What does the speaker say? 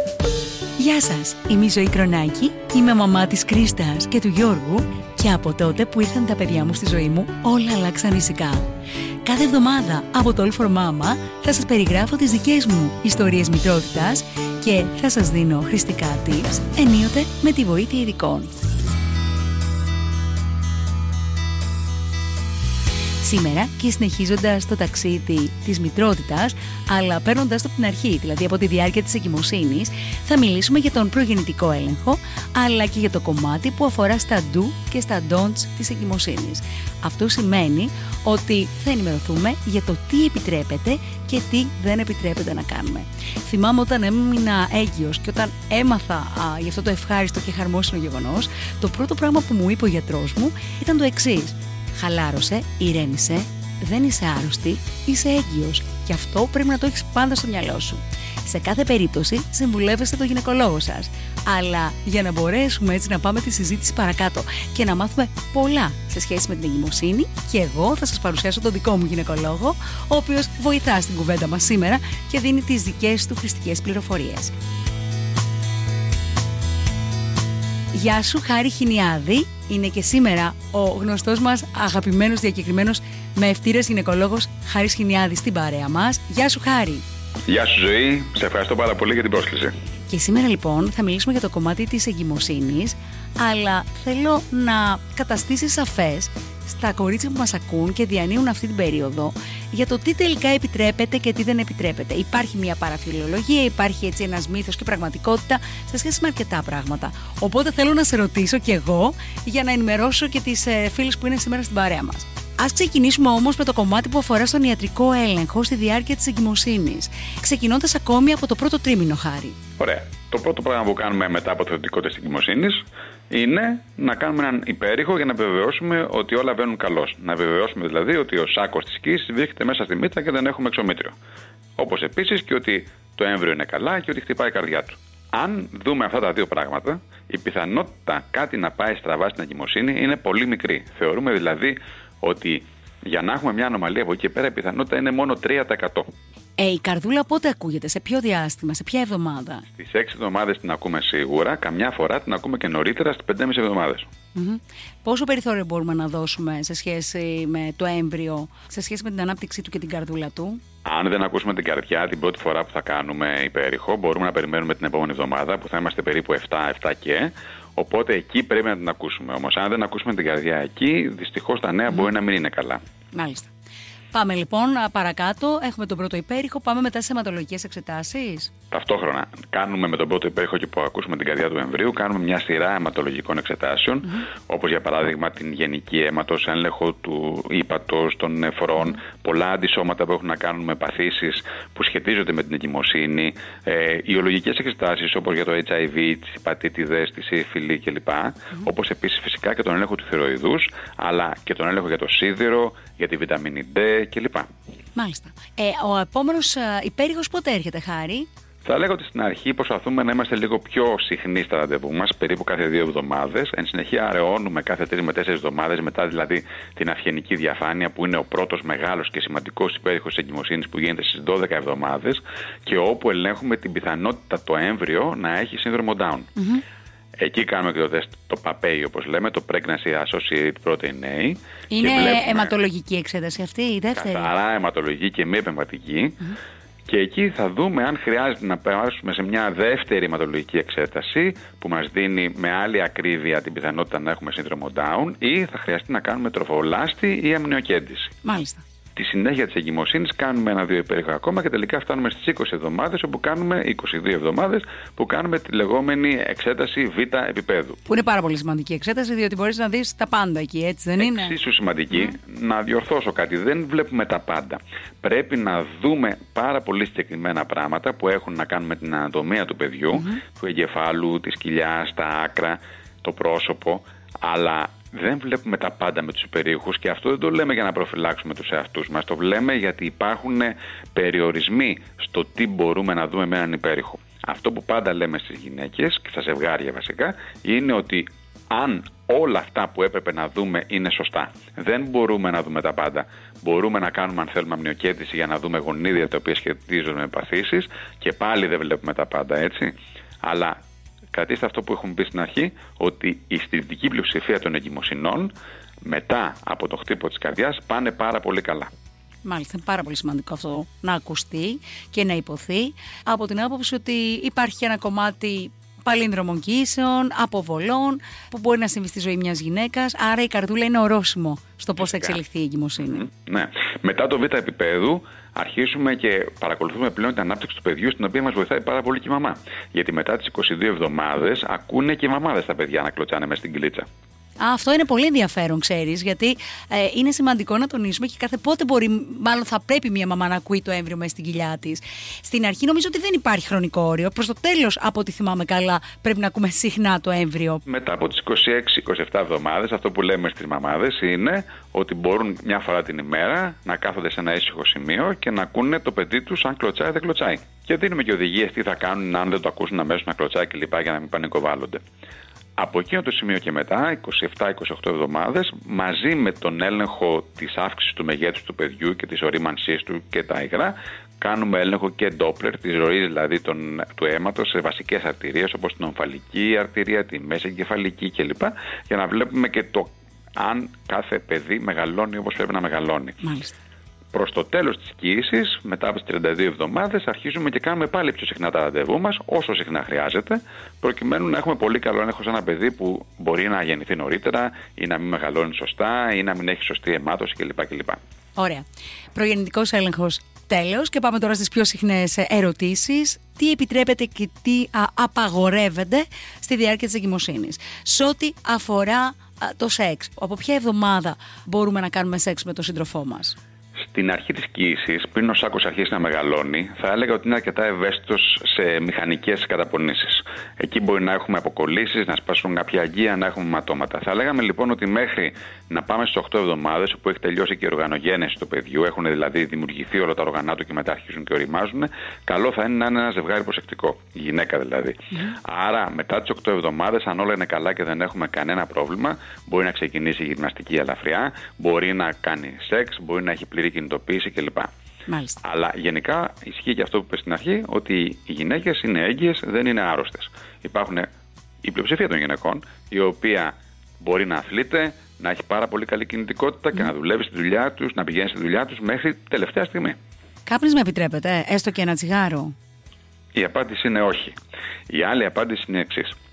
Γεια σας, είμαι η Ζωή Κρονάκη, είμαι μαμά της Κρίστας και του Γιώργου και από τότε που ήρθαν τα παιδιά μου στη ζωή μου όλα αλλάξαν ησικά. Κάθε εβδομάδα από το All for Mama θα σας περιγράφω τις δικές μου ιστορίες μητρότητας και θα σας δίνω χρηστικά tips ενίοτε με τη βοήθεια ειδικών. Σήμερα και συνεχίζοντας το ταξίδι της μητρότητας, αλλά παίρνοντας το από την αρχή, δηλαδή από τη διάρκεια της εγκυμοσύνης, θα μιλήσουμε για τον προγεννητικό έλεγχο, αλλά και για το κομμάτι που αφορά στα do και στα don'ts της εγκυμοσύνης. Αυτό σημαίνει ότι θα ενημερωθούμε για το τι επιτρέπεται και τι δεν επιτρέπεται να κάνουμε. Θυμάμαι όταν έμεινα έγκυος και όταν έμαθα α, για αυτό το ευχάριστο και χαρμόσυνο γεγονός, το πρώτο πράγμα που μου είπε ο γιατρός μου ήταν το εξής. Χαλάρωσε, ηρέμησε, δεν είσαι άρρωστη, είσαι έγκυος και αυτό πρέπει να το έχεις πάντα στο μυαλό σου. Σε κάθε περίπτωση συμβουλεύεστε το γυναικολόγο σας. Αλλά για να μπορέσουμε έτσι να πάμε τη συζήτηση παρακάτω και να μάθουμε πολλά σε σχέση με την εγκυμοσύνη και εγώ θα σας παρουσιάσω τον δικό μου γυναικολόγο ο οποίος βοηθά στην κουβέντα μας σήμερα και δίνει τις δικές του χρηστικές πληροφορίες. Γεια σου Χάρη Χινιάδη είναι και σήμερα ο γνωστός μας αγαπημένος διακεκριμένος με ευτήρες γυναικολόγος Χάρης Χινιάδης στην παρέα μας. Γεια σου Χάρη. Γεια σου Ζωή, σε ευχαριστώ πάρα πολύ για την πρόσκληση. Και σήμερα λοιπόν θα μιλήσουμε για το κομμάτι της εγκυμοσύνης, αλλά θέλω να καταστήσεις σαφές στα κορίτσια που μας ακούν και διανύουν αυτή την περίοδο για το τι τελικά επιτρέπεται και τι δεν επιτρέπεται. Υπάρχει μια παραφιλολογία, υπάρχει έτσι ένας μύθος και πραγματικότητα σε σχέση με αρκετά πράγματα. Οπότε θέλω να σε ρωτήσω κι εγώ για να ενημερώσω και τις ε, φίλες που είναι σήμερα στην παρέα μας. Α ξεκινήσουμε όμως με το κομμάτι που αφορά στον ιατρικό έλεγχο στη διάρκεια της εγκυμοσύνης. Ξεκινώντας ακόμη από το πρώτο τρίμηνο, χάρη. Ωραία. Το πρώτο πράγμα που κάνουμε μετά από το θετικό της εγκυμοσύνη είναι να κάνουμε έναν υπέρηχο για να βεβαιώσουμε ότι όλα βαίνουν καλώς. Να βεβαιώσουμε δηλαδή ότι ο σάκος της κύση βρίσκεται μέσα στη μύτα και δεν έχουμε εξομήτριο. Όπως επίσης και ότι το έμβριο είναι καλά και ότι χτυπάει η καρδιά του. Αν δούμε αυτά τα δύο πράγματα, η πιθανότητα κάτι να πάει στραβά στην εγκυμοσύνη είναι πολύ μικρή. Θεωρούμε δηλαδή ότι για να έχουμε μια ανομαλία από εκεί και πέρα η πιθανότητα είναι μόνο 3%. Ε, η καρδούλα πότε ακούγεται, σε ποιο διάστημα, σε ποια εβδομάδα; Στις 6 εβδομάδες την ακούμε σίγουρα, καμιά φορά την ακούμε και νωρίτερα στις 5,5 εβδομάδες. Πόσο περιθώριο μπορούμε να δώσουμε σε σχέση με το έμβριο, σε σχέση με την ανάπτυξή του και την καρδούλα του; Αν δεν ακούσουμε την καρδιά την πρώτη φορά που θα κάνουμε υπέρηχο, μπορούμε να περιμένουμε την επόμενη εβδομάδα που θα είμαστε περίπου 7-7 και. Οπότε εκεί πρέπει να την ακούσουμε. Όμως, αν δεν ακούσουμε την καρδιά εκεί, δυστυχώς τα νέα μπορεί να μην είναι καλά. Μάλιστα. Πάμε λοιπόν παρακάτω. Έχουμε τον πρώτο υπέρηχο. Πάμε μετά σε αιματολογικέ εξετάσεις. Ταυτόχρονα, κάνουμε με τον πρώτο υπέρηχο και που ακούσουμε την καρδιά του εμβρίου, κάνουμε μια σειρά αιματολογικών εξετάσεων, mm-hmm. όπως για παράδειγμα την γενική αίματος, έλεγχο του ύπατος, των νεφρών, mm-hmm. πολλά αντισώματα που έχουν να κάνουν με παθήσεις που σχετίζονται με την εγκυμοσύνη, ε, ιολογικές εξετάσεις όπως για το HIV, τις υπατήτηδες, τη σύφυλλη κλπ. Mm-hmm. Όπως επίσης φυσικά και τον έλεγχο του θηροειδού, αλλά και τον έλεγχο για το σίδηρο, για τη βιταμίνη D κλπ. Μάλιστα. Ε, ο επόμενος υπέρηχος πότε έρχεται, Χάρη; Θα λέγω ότι στην αρχή προσπαθούμε να είμαστε λίγο πιο συχνοί στα ραντεβού μας, περίπου κάθε δύο εβδομάδες. Εν συνεχεία, αραιώνουμε κάθε τρεις με τέσσερις εβδομάδες, μετά δηλαδή την αυγενική διαφάνεια, που είναι ο πρώτος μεγάλος και σημαντικός υπέρηχος εγκυμοσύνης που γίνεται στις 12 εβδομάδες και όπου ελέγχουμε την πιθανότητα το έμβριο να έχει σύνδρομο Down. Mm-hmm. Εκεί κάνουμε και το τεστ, το ΠΑΠΕΙ όπως λέμε, το Pregnancy Associated Protein A. Είναι βλέπουμε... αιματολογική εξέταση αυτή, η δεύτερη; Καθαρά αιματολογική και μη επεμβατική. Και εκεί θα δούμε αν χρειάζεται να περάσουμε σε μια δεύτερη αιματολογική εξέταση που μας δίνει με άλλη ακρίβεια την πιθανότητα να έχουμε σύνδρομο Down ή θα χρειαστεί να κάνουμε τροφολάστη ή αμνιοκέντηση. Μάλιστα στη συνέχεια της εγκυμοσύνης κάνουμε ένα-δύο υπέρηχα ακόμα και τελικά φτάνουμε στις 20 εβδομάδες, όπου κάνουμε 22 εβδομάδες, που κάνουμε τη λεγόμενη εξέταση Β επίπεδου. Που είναι πάρα πολύ σημαντική εξέταση, διότι μπορείς να δεις τα πάντα εκεί, έτσι δεν είναι; Εξίσου σημαντική. Να διορθώσω κάτι. Δεν βλέπουμε τα πάντα. Πρέπει να δούμε πάρα πολύ συγκεκριμένα πράγματα που έχουν να κάνουν με την ανατομία του παιδιού, του εγκεφάλου, τη κοιλιά, τα άκρα, το πρόσωπο. Αλλά δεν βλέπουμε τα πάντα με τους υπερήχους και αυτό δεν το λέμε για να προφυλάξουμε τους εαυτούς μας. Το λέμε γιατί υπάρχουν περιορισμοί στο τι μπορούμε να δούμε με έναν υπέρηχο. Αυτό που πάντα λέμε στις γυναίκες και στα ζευγάρια βασικά είναι ότι αν όλα αυτά που έπρεπε να δούμε είναι σωστά. Δεν μπορούμε να δούμε τα πάντα. Μπορούμε να κάνουμε, αν θέλουμε, αμνιοκέτηση για να δούμε γονίδια τα οποία σχετίζονται με παθήσεις και πάλι δεν βλέπουμε τα πάντα έτσι. Αλλά κρατήστε αυτό που έχουμε πει στην αρχή, ότι η στηρητική πλειοψηφία των εγκυμοσυνών μετά από το χτύπο της καρδιάς πάνε πάρα πολύ καλά. Μάλιστα, είναι πάρα πολύ σημαντικό αυτό να ακουστεί και να υποθεί από την άποψη ότι υπάρχει ένα κομμάτι παλίνδρομων κοίησεων, αποβολών που μπορεί να συμβεί στη ζωή μιας γυναίκας. Άρα η καρδούλα είναι ορόσημο στο πώς θα εξελιχθεί η εγκυμοσύνη. Ναι. Μετά το β' επίπεδο αρχίσουμε και παρακολουθούμε πλέον την ανάπτυξη του παιδιού, στην οποία μας βοηθάει πάρα πολύ και η μαμά. Γιατί μετά τις 22 εβδομάδες ακούνε και οι μαμάδες τα παιδιά να κλωτσάνε μέσα στην κυλίτσα αυτό είναι πολύ ενδιαφέρον, ξέρεις, γιατί ε, είναι σημαντικό να τονίσουμε και κάθε πότε μπορεί, μάλλον θα πρέπει μια μαμά να ακούει το έμβριο μέσα στην κοιλιά της. Στην αρχή νομίζω ότι δεν υπάρχει χρονικό όριο. Προς το τέλος, από ό,τι θυμάμαι καλά, πρέπει να ακούμε συχνά το έμβριο. Μετά από τις 26-27 εβδομάδες, αυτό που λέμε στις μαμάδες είναι ότι μπορούν μια φορά την ημέρα να κάθονται σε ένα ήσυχο σημείο και να ακούνε το παιδί τους αν κλωτσάει ή δεν κλωτσάει. Και δίνουμε και οδηγίες τι θα κάνουν αν δεν το ακούσουν αμέσως να κλωτσάει κλπ. για να μην πανικοβάλλονται. Από εκείνο το σημείο και μετά, 27-28 εβδομάδες, μαζί με τον έλεγχο της αύξησης του μεγέθους του παιδιού και της ορίμανσής του και τα υγρά, κάνουμε έλεγχο και ντόπλερ, της ροής δηλαδή των, του αίματος σε βασικές αρτηρίες όπως την ομφαλική αρτηρία, τη μέση εγκεφαλική κλπ. Για να βλέπουμε και το αν κάθε παιδί μεγαλώνει όπως πρέπει να μεγαλώνει. Μάλιστα. Προς το τέλος της κοίησης, μετά από τις 32 εβδομάδες, αρχίζουμε και κάνουμε πάλι πιο συχνά τα ραντεβού μας, όσο συχνά χρειάζεται, προκειμένου να έχουμε πολύ καλό έλεγχο σε ένα παιδί που μπορεί να γεννηθεί νωρίτερα ή να μην μεγαλώνει σωστά ή να μην έχει σωστή αιμάτωση κλπ. κλπ. Ωραία. Προγεννητικός έλεγχος τέλος και πάμε τώρα στις πιο συχνές ερωτήσεις. Τι επιτρέπεται και τι απαγορεύεται στη διάρκεια της εγκυμοσύνης; Σε ό,τι αφορά το σεξ, από ποια εβδομάδα μπορούμε να κάνουμε σεξ με τον σύντροφό μας; Στην αρχή της κοίησης, πριν ο σάκος αρχίσει να μεγαλώνει, θα έλεγα ότι είναι αρκετά ευαίσθητος σε μηχανικές καταπονήσεις. Εκεί μπορεί να έχουμε αποκολλήσεις, να σπάσουν κάποια αγγεία, να έχουμε ματώματα. Θα λέγαμε λοιπόν ότι μέχρι να πάμε στις 8 εβδομάδες, που έχει τελειώσει και η οργανογένεση του παιδιού, έχουν δηλαδή δημιουργηθεί όλα τα οργανά του και μετά αρχίζουν και οριμάζουν, καλό θα είναι να είναι ένα ζευγάρι προσεκτικό. Η γυναίκα δηλαδή. Άρα μετά τις 8 εβδομάδες, αν όλα είναι καλά και δεν έχουμε κανένα πρόβλημα, μπορεί να ξεκινήσει η γυμναστική ελαφριά, μπορεί να κάνει σεξ, μπορεί να έχει πλήρη κινητοποίηση κλπ. Μάλιστα. Αλλά γενικά ισχύει και αυτό που είπες στην αρχή, ότι οι γυναίκες είναι έγκυες, δεν είναι άρρωστες. Υπάρχουν η πλειοψηφία των γυναικών, η οποία μπορεί να αθλείται, να έχει πάρα πολύ καλή κινητικότητα και να δουλεύει στη δουλειά τους, να πηγαίνει στη δουλειά τους μέχρι τελευταία στιγμή. Κάπνισμα επιτρέπεται, έστω και ένα τσιγάρο. Η απάντηση είναι όχι. Η άλλη απάντηση είναι εξής.